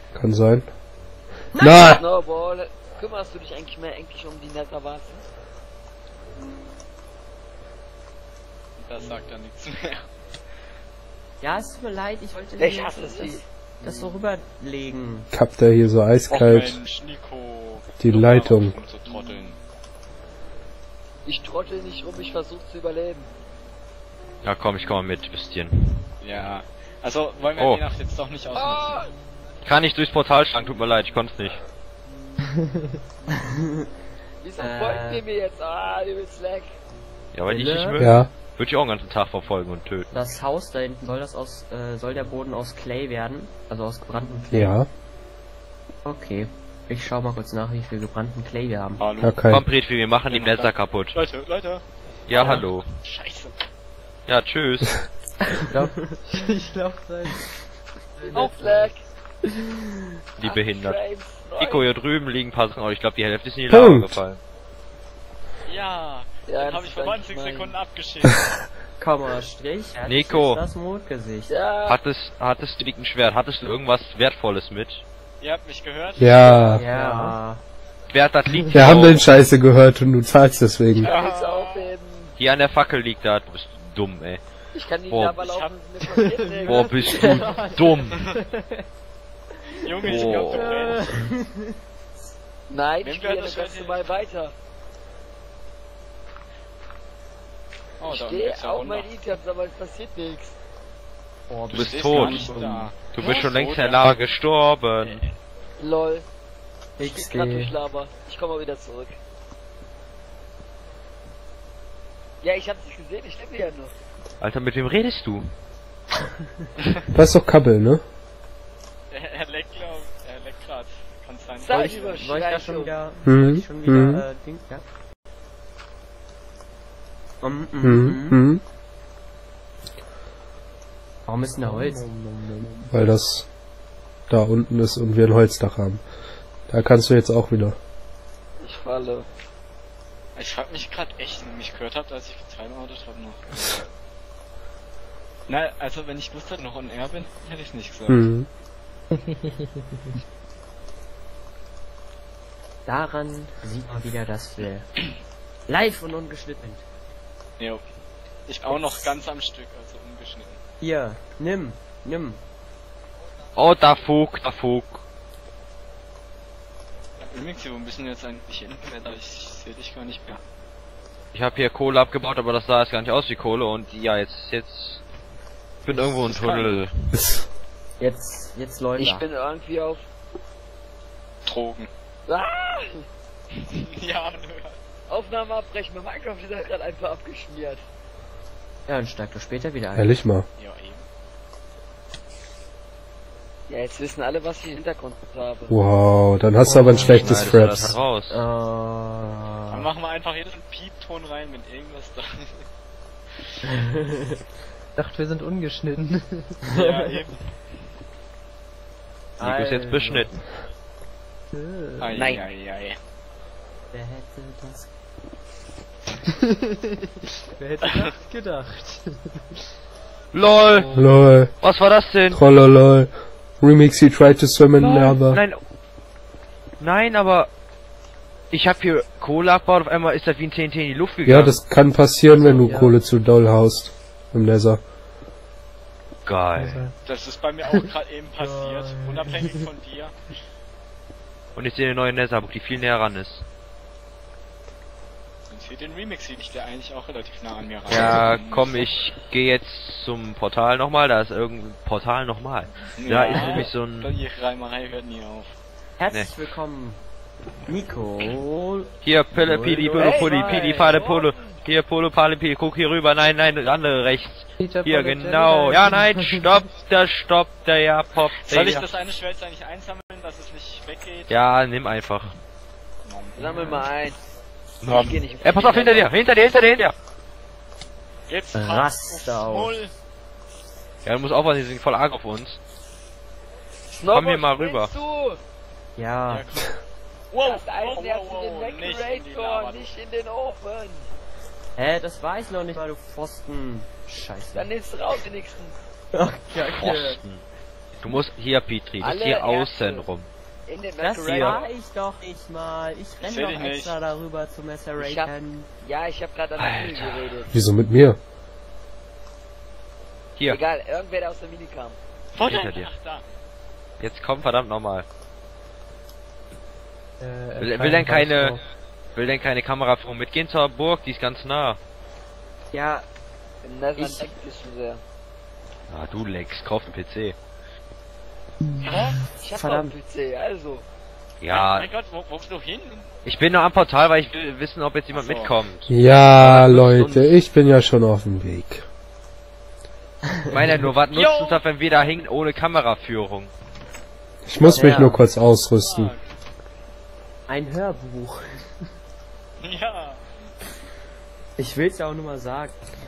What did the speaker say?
Kann sein. Nein! Snowball, kümmerst du dich eigentlich mehr eigentlich um die Netherwarzen? Das sagt er nichts mehr. Ja, es tut mir leid, ich wollte Ich hasse das, sie. das so rüberlegen. Kappt er hier so eiskalt. Mensch, Nico. Die Leitung. Ich trottel nicht rum, ich versuche zu überleben. Ja, komm, ich komme mit, bisschen. Ja. Also, wollen wir Oh. die Nacht jetzt doch nicht ausnutzen? Ah! Kann ich durchs Portal schlagen, tut mir leid, ich konnte es nicht. Wieso Äh. folgt ihr mir jetzt? Ah, du bist slack. Ja, weil ich nicht möge. Ja. Würde ich auch den ganzen Tag verfolgen und töten. Das Haus da hinten soll das aus, äh, soll der Boden aus Clay werden? Also aus gebrannten Clay? Ja. Okay. Ich schau mal kurz nach, wie viel gebrannten Clay wir haben. Hallo? Okay. Komm, Petri, wir machen ihm Nether kaputt. Leute, Leute. Ja, hallo. Scheiße. Ja, tschüss. Ich glaub, ich glaub, sein. Auch slack. Die behindert. Nico, hier drüben liegen ein paar Sachen, aber ich glaube, die Hälfte ist in die. Lava gefallen. Ja. Ja, habe ich vor eigentlich 90 mein- Sekunden abgeschickt. Komma, Strich. Nico. Das Mondgesicht. Ja, Hattest, hattest du liegt ein Schwert? Hattest du irgendwas Wertvolles mit? Ihr habt mich gehört? Ja. Ja. wer hat das liegt Wir haben den Scheiße gehört und du zahlst deswegen. Aufheben. Hier an der Fackel liegt da. Du bist dumm, ey. Ich kann nicht Boah, aber laufen, nichts. Boah, bist du dumm. Junge, ich glaub, du. Nein, Wenn ich wir gehe das ganz heute- normal weiter. Oh, Ich da stehe auf meinen Items, aber es passiert nichts. Oh, Du bist stehst tot. Du bist schon So, längst in der. Lage gestorben. Lol. Ich bin grad XD. durch Laber. Ich komme mal wieder zurück. Ja, ich hab's nicht gesehen, ich lebe ja noch. Alter, mit wem redest du? Das ist doch Kabbel, ne? Er, er leckt, glaub, er leckt grad. Kann sein. Sag Soll ich, soll ich da schon wieder, Mhm, soll ich schon wieder, mhm. äh, Ding, ja? Um, mm, Mhm. mm. Mhm. Warum ist denn da Holz? Weil das da unten ist und wir ein Holzdach haben. Da kannst du jetzt auch wieder. Ich falle. Ich frag mich grad echt, wenn ihr mich gehört habt, als ich getimeoutet hab noch. Na, also wenn ich wusste, ich noch on air bin, hätte ich nicht gesagt. Mhm. Daran sieht man wieder, dass wir live und ungeschnitten. Jo. Ich auch noch ganz am Stück, also ungeschnitten. Hier, nimm, nimm. Oh, da Fug, da Fug. Ja, Remix, wo du denn jetzt eigentlich hin? Ich sehe dich gar nicht mehr. Ich habe hier Kohle abgebaut, aber das sah jetzt gar nicht aus wie Kohle und ja, jetzt, jetzt... Ich bin irgendwo im Tunnel. Jetzt, jetzt läuft Ich bin irgendwie auf. Drogen. Ah! ja, nö. Aufnahme abbrechen. Mein Minecraft ist halt gerade einfach abgeschmiert. Ja, dann steigt er später wieder ein. Ehrlich mal. Ja, eben. Ja, jetzt wissen alle, was ich im Hintergrund habe. Wow, dann hast du aber ein schlechtes du das Fraps. raus. Dann Äh, machen wir einfach jedes Piepton rein, wenn irgendwas da Ich dachte, wir sind ungeschnitten. Ja, eben. Nico ist jetzt Also. beschnitten. Ei, Nein. Ei, ei. wer hätte das? Wer hätte das gedacht? LOL! Lol, Was war das denn? trollolol. Remix, he tried to swim in Nein, lava. nein. Nein, aber... Ich habe hier Kohle abgebaut, auf einmal ist das wie ein TNT in die Luft gegangen. Ja, das kann passieren, wenn du Ja. Kohle zu doll haust. Im Nether. Geil. Das ist bei mir auch gerade eben passiert, unabhängig von dir. Und ich sehe eine neue Netherbook, die viel näher ran ist. Hier den Remix sehe ich der eigentlich auch relativ nah an mir ran. Ja, komm, ich gehe jetzt zum Portal nochmal, da ist irgendein Portal nochmal. Da ist nämlich so ein... Die Reimerei hört nie auf. Herzlich willkommen, Nico. Hier, Pille, Pili, Polo, nein. Pili, Pade, Polo. Hier, Polo, Pale, Pili, guck hier rüber. Nein, nein, andere rechts. Peter Hier, genau. Jelly. Ja, nein, stopp, da stoppt der, ja, poppt der. Soll ich ja. das eine Schwert eigentlich einsammeln, dass es nicht weggeht? Ja, nimm einfach. Sammel mal ein. Ja. Ich geh nicht. Ey, pass auf, hinter dir, hinter dir, hinter dir, hinter dir. Jetzt Raste aufs auf. Ja, du musst aufpassen, die sind voll arg auf uns. Snowboard, Komm hier mal rüber. Du? Ja, Ja. Wow, Das Eisen wow, erst wow, in den nicht in die Lava. nicht in den Ofen. hä, das war ich noch nicht mal, du Pfosten. Scheiße. Dann nimmst du raus wenigstens. Ach, kacke. Pfosten. Du musst hier, Petri, das Alle hier außen Ärzte. rum. In den Das war ich doch nicht mal. Ich renn seh doch dich nicht. extra darüber zu Maceraten. Ja, ich hab gerade an der Mini Alter. geredet. Wieso mit mir? Hier, Egal, irgendwer, der aus der Mini kam. Hinter denn? dir. Ach, da. jetzt komm verdammt nochmal. Äh, Will, will denn keine, will denn keine Kameraführung mitgehen zur Burg? Die ist ganz nah. Ja, Im Nether Ich- leckt es zu sehr. Ah, du leckst, kauf einen PC. Ich hab Verdammt. PC, also. Ja, Mein Gott, wo, wo bist du hin? ich bin nur am Portal, weil ich will wissen, ob jetzt jemand so. mitkommt. Ja, Leute, ich bin ja schon auf dem Weg. Ich meine nur, was nutzt uns das, wenn wir da hängen ohne Kameraführung? Ich muss mich Ja. nur kurz ausrüsten. ein Hörbuch. Ja. Ich will's ja auch nur mal sagen.